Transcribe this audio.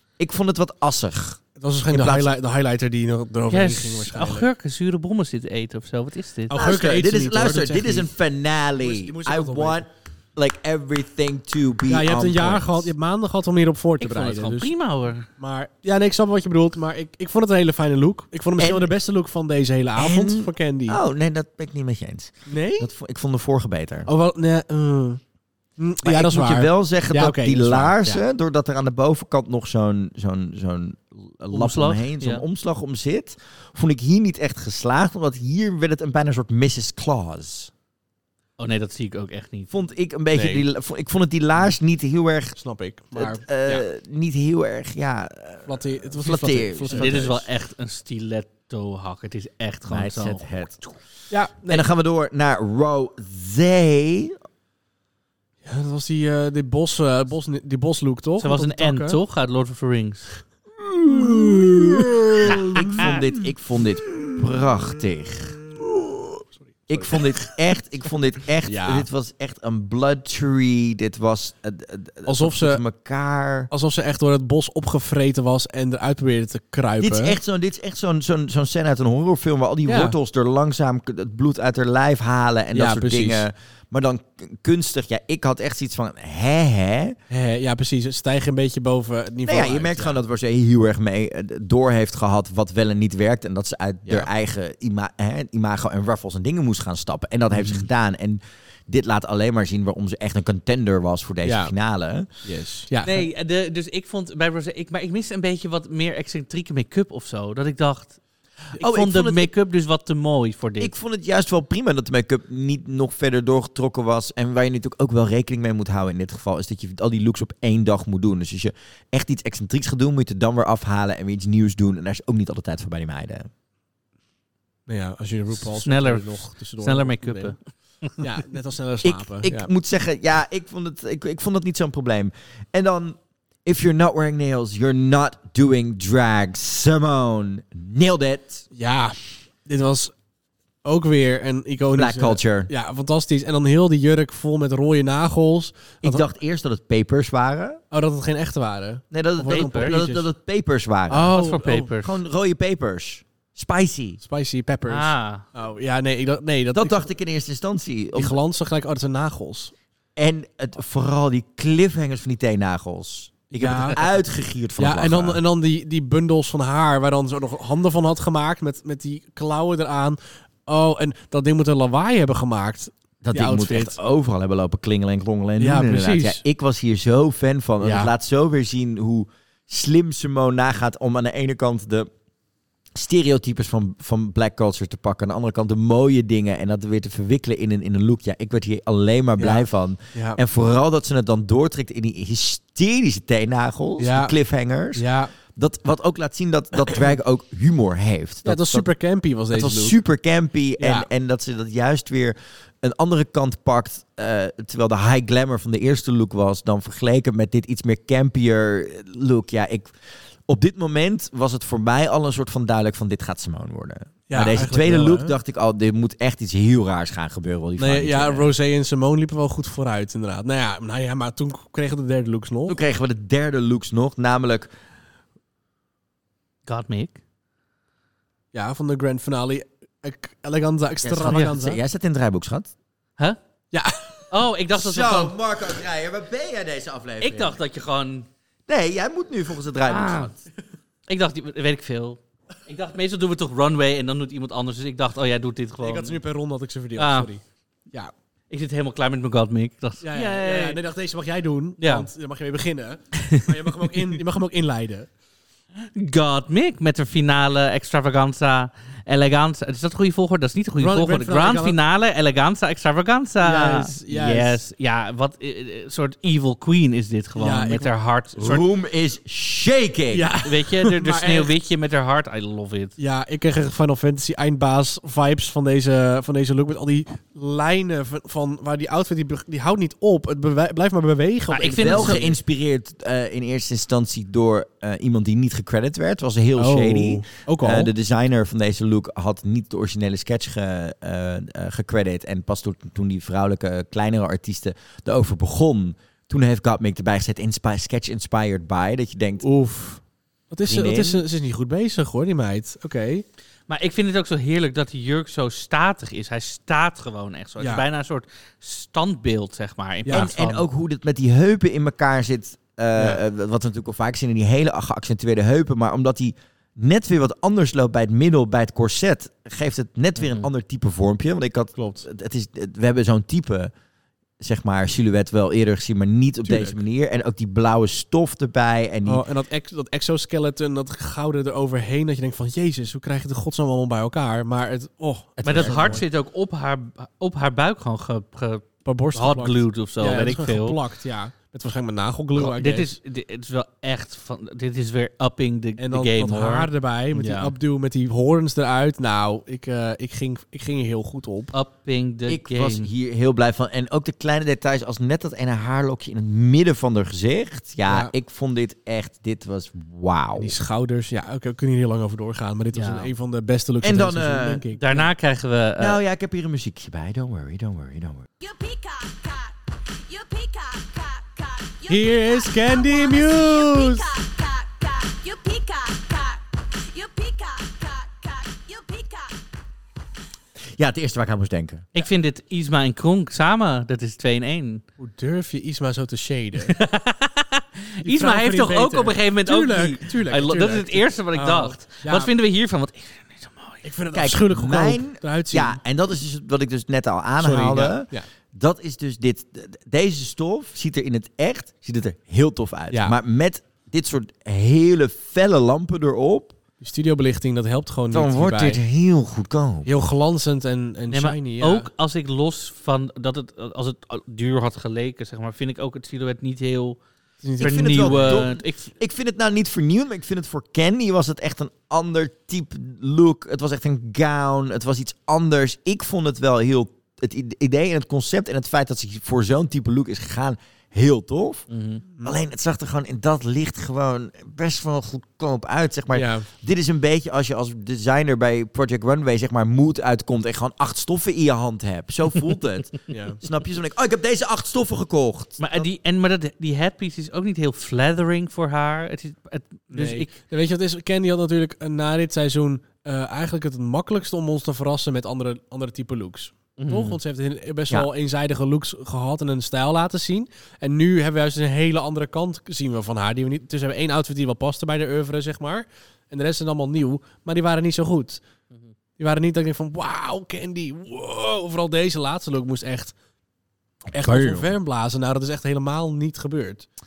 Ik vond het wat assig. Het was waarschijnlijk In de, plaats- highlight, de highlighter die nog eroverheen ging Juist, waarschijnlijk. augurken, zure bommen zitten eten of zo. Wat is dit? Augurken Luister, eet dit Oh, ze is, niet, hoor, luister, dat dit zegt is een hij. finale. Je moest- je moest I dat wel want like everything to be. Ja, je hebt on een jaar point. gehad, je hebt maanden gehad om hierop voor te ik vond het bereiden. gewoon dus- prima hoor. Maar ja, nee, ik snap wat je bedoelt. Maar ik, ik vond het een hele fijne look. Ik vond hem misschien En- wel de beste look van deze hele avond En- voor Candy. Oh, nee, dat ben ik niet met je eens. nee? Dat, vo- ik vond de vorige beter. Oh, wel, nee. mm. Mm, Maar ja, ik dat is moet waar. je wel zeggen Ja, dat oké, die dat is waar, laarzen, doordat er aan de bovenkant nog zo'n zo'n zo'n lap Omslag, omheen, zo'n ja. omslag om zit, vond ik hier niet echt geslaagd, omdat hier werd het een bijna een soort Mrs. Claus. Oh nee, dat zie ik ook echt niet. Vond ik een beetje Nee. die, vo- ik vond het die laars niet heel erg, Snap ik. Maar het, eh, ja, niet heel erg, ja. eh, flatte- het was flatteer. niet flatte- Dit flatte- Dit is wel echt een stiletto hak. Het is echt gewoon meid zo. zet het. Ja, En dan gaan we door naar Rosé. Ja, dat was die, eh die, bos, eh, bos, die boslook, toch? Ze was Op de een N, takken. toch? Uit Lord of the Rings. Ik vond dit, ik vond dit prachtig. Ik vond dit echt, ik vond dit echt, Ja. dit was echt een blood tree. Dit was eh, eh, eh, Alsof ze- Oh, tegen elkaar. Alsof ze echt door het bos opgevreten was en eruit probeerde te kruipen. Dit is echt zo'n, dit is echt zo'n, zo'n, zo'n scène uit een horrorfilm waar al die Ja. wortels er langzaam k- het bloed uit haar lijf halen en dat Ja, soort precies. dingen. Maar dan k- kunstig. Ja, ik had echt zoiets van, hè hè. Hè, ja, precies. Het stijgt een beetje boven het Nou niveau. ja, je uit, dus. merkt gewoon dat Rosé heel erg mee eh, door heeft gehad wat wel en niet werkt. En dat ze uit Ja. haar eigen ima- hè, imago en ruffles en dingen moest gaan stappen. En dat heeft ze Mhm. gedaan. En dit laat alleen maar zien waarom ze echt een contender was voor deze Ja. finale. Yes. Ja, Nee, de, dus ik vond bij Rosé... Ik, maar ik miste een beetje wat meer excentrieke make-up of zo. Dat ik dacht... Ik Oh, ik vond de vond het- make-up dus wat te mooi voor dit. Ik vond het juist wel prima dat de make-up niet nog verder doorgetrokken was. En waar je natuurlijk ook wel rekening mee moet houden in dit geval... is dat je al die looks op één dag moet doen. Dus als je echt iets excentrieks gaat doen... moet je het dan weer afhalen en weer iets nieuws doen. En daar is ook niet altijd tijd voor bij die meiden. Nou ja, als je RuPaul Sneller- nog tussendoor Sneller nog make-uppen. opnemen. Ja, net als sneller Ik, slapen. ik ja. moet zeggen, ja, ik vond, het, ik, ik vond het niet zo'n probleem. En dan, if you're not wearing nails, you're not doing drag. Simone, nailed it. Ja, dit was ook weer een iconische... Black culture. Ja, fantastisch. En dan heel die jurk vol met rode nagels. Ik Dat- dacht eerst dat het papers waren. Oh, dat het geen echte waren. Nee, dat het, Of Ah, dat het, paper. dat het, dat het papers waren. oh, Wat voor papers? Gewoon rode papers. Spicy. Spicy peppers. ah, Oh, ja, nee, ik dacht, nee dat, Dat ik- dacht ik in eerste instantie. Die glans zag gelijk, oh, dat zijn nagels. En het, vooral die cliffhangers van die teennagels. Ik heb Ja. het uitgegierd van Ja, het en dan, lachen. en dan die, die bundels van haar, waar dan ze ook nog handen van had gemaakt, met, met die klauwen eraan. Oh, en dat ding moet een lawaai hebben gemaakt. Dat die ding moet outfit. echt overal hebben lopen klingelen en klongelen. En Ja, doen, inderdaad. precies. Ja, ik was hier zo fan van. En Ja. Het laat zo weer zien hoe slim Simone nagaat om aan de ene kant de stereotypes van, van black culture te pakken. Aan de andere kant de mooie dingen en dat weer te verwikkelen in een, in een look. Ja, ik werd hier alleen maar blij Ja. van. Ja. En vooral dat ze het dan doortrekt in die hysterische teennagels, Ja. die cliffhangers. Ja, Dat, wat ook laat zien dat, dat drag ook humor heeft. dat, was super campy, was Het deze was look. super campy. Ja. En, en dat ze dat juist weer een andere kant pakt. eh, terwijl de high glamour van de eerste look was. Dan vergeleken met dit iets meer campier look. Ja, ik, op dit moment was het voor mij al een soort van duidelijk van dit gaat Simone worden. maar deze eigenlijk tweede wel, look hè? dacht ik al, dit moet echt iets heel raars gaan gebeuren. wel Die Nee, vrouw ja, niet Rosé en Simone liepen wel goed vooruit, inderdaad. Nou ja, nou ja maar toen kregen de derde looks nog. Toen kregen we de derde looks nog. Namelijk, Godmik. Ja, van de grand finale. Ec- Eleganza, extravaganza. Extravaganza. jij zit in het draaiboek, schat. Huh? Ja. Oh, ik dacht dat ze gewoon... Marco Dreyer, waar ben jij deze aflevering? Ik dacht dat je gewoon... Nee, jij moet nu volgens het draaiboek, Ah. schat. Ik dacht, die- weet ik veel. Ik dacht, meestal doen we toch runway en dan doet iemand anders. Dus ik dacht, oh jij doet dit gewoon. Ik had ze nu per ronde had ik ze verdeeld, Ah. sorry. Ja. Ik zit helemaal klaar met mijn godmik. Ik dacht, Ja, ja, ja, ja. yay. Nee, ik dacht, deze mag jij doen, Ja. want dan mag je mee beginnen. maar je mag hem ook, in, je mag hem ook inleiden. God Mick met de finale extravaganza. Eleganza. Is dat de goede volgorde? Dat is niet de goede Grand- volgorde. Grand Grand Finale, Finale, Eleganza, Extravaganza. Juist, juist. Yes. Ja, wat eh, eh, een soort evil queen is dit gewoon. Ja, ik- met haar hart. Een soort- Room is shaking. Weet je, de, de Maar sneeuwwitje met haar hart. I love it. Ja, ik kreeg echt Final Fantasy eindbaas vibes van deze, van deze look. Met al die lijnen van, van waar die outfit, die, be- die houdt niet op. Het bewe- blijft maar bewegen. Maar op Nou, ik een vind Wel het ge- geïnspireerd eh, in eerste instantie door eh, iemand die niet gecredit werd. Was heel Oh, shady. ook al. Eh, de designer van deze look had niet de originele sketch ge, eh, eh, gecredit. En pas toen, toen die vrouwelijke kleinere artiesten erover begon. Toen heeft Gottmik erbij gezet, inspi- sketch inspired by. Dat je denkt, Oef. Wat is, ze, wat Vriendin. is ze? Ze is niet goed bezig hoor, die meid. Oké. Maar ik vind het ook zo heerlijk dat die jurk zo statig is. Hij staat gewoon echt zo. Het Ja. is bijna een soort standbeeld, zeg maar. In Ja. plaats En, van- en ook hoe dit met die heupen in elkaar zit. eh, eh, Wat we natuurlijk al vaak zien in die hele geaccentueerde heupen. Maar omdat die net weer wat anders loopt bij het middel, bij het corset, geeft het net weer een Mhm. ander type vormpje. Want ik had, Klopt. Het, het is, het- we hebben zo'n type, zeg maar, silhouet wel eerder gezien, maar niet op Tuurlijk. deze manier. En ook die blauwe stof erbij. En die, Oh, en dat, ex- dat exoskeleton, dat gouden eroverheen. Dat je denkt van, jezus, hoe krijg je de godsnaam allemaal bij elkaar? Maar het, oh. Het maar dat is hart mooi. zit ook op haar, op haar buik gewoon ge, ge- Op haar borst hot geplakt. glued of zo, Ja, weet dat ik is gewoon veel. Oh, geplakt, ja. Met waarschijnlijk met nagelglue. I Dit guess. is, dit, het is wel echt van, dit is weer upping the, En the dan game dat hoor. haar erbij, met Ja. die updo, met die horens eruit. Nou, ik, eh, ik, ging, ik ging er heel goed op. Upping the ik game. was hier heel blij van. En ook de kleine details, als net dat ene haarlokje in het midden van haar gezicht. Ja, Ja. ik vond dit echt, dit was wauw. Die schouders, ja, oké, we kunnen hier heel lang over doorgaan. Maar dit was Ja. een, een van de beste looks En van deze dan, seizoen, eh, denk ik. Daarna krijgen we... eh, nou ja, ik heb hier een muziekje bij. Don't worry, don't worry, don't worry. You peacock, cock. You peacock, cock, cock. You Here is peacock, Candy I wanna see you Muse. peacock, cock, cock. You peacock, cock. You peacock, cock, cock. You peacock. Ja, het eerste waar ik aan moest denken. Ik vind dit Isma en Kronk samen, dat is 2 in 1. Hoe durf je Isma zo te shaden? Isma vrouw heeft verdient toch ook beter. op een gegeven moment ook Tuurlijk, die- tuurlijk, I lo- Dat is tuurlijk. het eerste wat ik Oh, dacht. ja. Wat vinden we hiervan? Want ik vind het niet zo mooi. ik vind het Kijk, afschuwelijk goedkoop mijn- eruit zien. Ja, en dat is dus wat ik dus net al Sorry, aanhaalde. ja, ja. Dat is dus dit. de- de- Deze stof ziet er in het echt ziet het er heel tof uit. Ja. Maar met dit soort hele felle lampen erop, Die studiobelichting, dat helpt gewoon dan niet wordt hierbij. dit heel goedkoop. heel glanzend en, en Nee, maar shiny. ja. ook als ik los van dat het, als het duur had geleken, zeg maar, vind ik ook het silhouet niet heel Het is niet- vind het wel vernieuwend. Ik, Ik vind het nou niet vernieuwend, maar ik vind het voor Candy was het echt een ander type look. Het was echt een gown, het was iets anders. Ik vond het wel heel... Het i- idee en het concept en het feit dat ze voor zo'n type look is gegaan, heel tof. Alleen het zag er gewoon in dat licht gewoon best wel goedkoop uit, zeg maar. Ja. Dit is een beetje als je als designer bij Project Runway, zeg maar, moed uitkomt en gewoon acht stoffen in je hand hebt. Zo voelt het. Ja. Snap je? Zo denk ik, oh, ik heb deze acht stoffen gekocht. maar eh, die, en, maar dat, die headpiece is ook niet heel flattering voor haar. Het is, het, dus Nee. ik, Ja, Weet je wat is? Candy had natuurlijk eh, na dit seizoen eh, eigenlijk het makkelijkste om ons te verrassen met andere, andere type looks. Toch? Want ze heeft een- best Mhm. Ja. wel eenzijdige looks gehad en een stijl laten zien. En nu hebben we juist een hele andere kant zien we van haar. Die we niet, dus we hebben één outfit die wel paste bij de oeuvre, zeg maar. En de rest zijn allemaal nieuw, maar die waren niet zo goed. Mhm. Die waren niet dat ik denk van, wauw, Candy, wow. Vooral deze laatste look moest echt, echt Bam. ver blazen. Nou, dat is echt helemaal niet gebeurd.